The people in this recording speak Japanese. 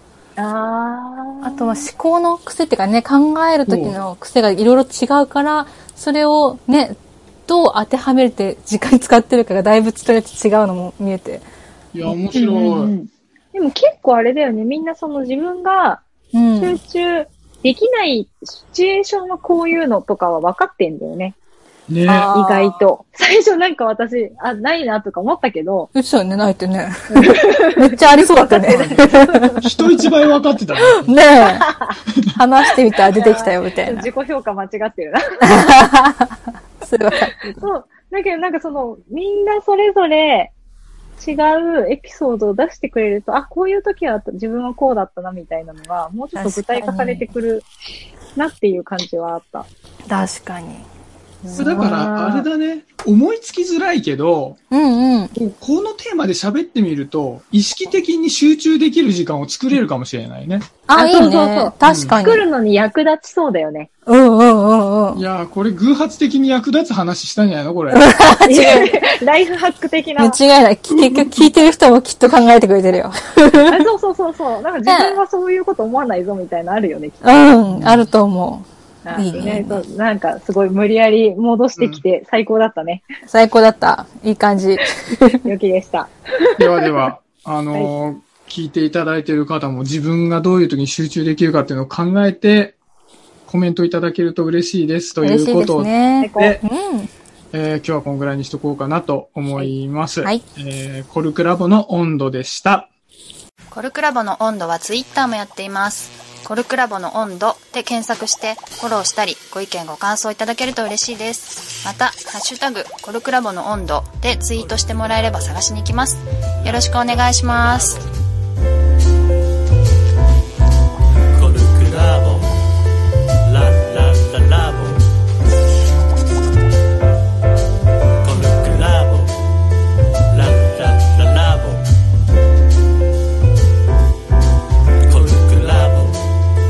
あーー。あとは思考の癖っていうかね、考える時の癖がいろいろ違うから、それをね、どう当てはめて時間使ってるかがだいぶそれと違うのも見えて。いや、面うんう白い。んでも結構あれだよね。みんなその自分がうん。集中できないシチュエーションはこういうのとかは分かってんだよね。ねあー意外と。最初なんか私、あ、ないなとか思ったけど、うちはね、ないってね。めっちゃありそうだっ たね。人一倍分かってたね。 ねえ。話してみたら出てきたよ、みたいな。自己評価間違ってるな。すごい。そう。だけどなんかその、みんなそれぞれ違うエピソードを出してくれると、あ、こういう時は自分はこうだったなみたいなのが、もうちょっと具体化されてくるなっていう感じはあった。確かに。だから、あれだね。思いつきづらいけど、うんうん。こうこのテーマで喋ってみると、意識的に集中できる時間を作れるかもしれないね。あ、あいいそうそうそねう。確かに作。るのに役立ちそうだよね。うんうんうんういん。やー、これ偶発的に役立つ話したんじゃないのこれ。ライフハック的な。間あ違いない。き結局聞いてる人もきっと考えてくれてるよ。そうそうそうそう。なんか自分はそういうこと思わないぞみたいなのあるよね。きっとうん、あると思あいいね意外となんかすごい無理やり戻してきて最高だった ね。う。最高だった。いい感じ。良きでした。ではでは、あのー聞いていただいている方も自分がどういう時に集中できるかっていうのを考えて、コメントいただけると嬉しいですとい嬉しういこでとすで、最ね。高。うん。えー今日はこんぐらいにしとこうかなと思います。はいえーコルクラボの温度でした。コルクラボの温度はツイッターもやっています。コルクラボの温度で検索してフォローしたりご意見ご感想いただけると嬉しいです。また、ハッシュタグコルクラボの温度でツイートしてもらえれば探しに行きます。よろしくお願いします。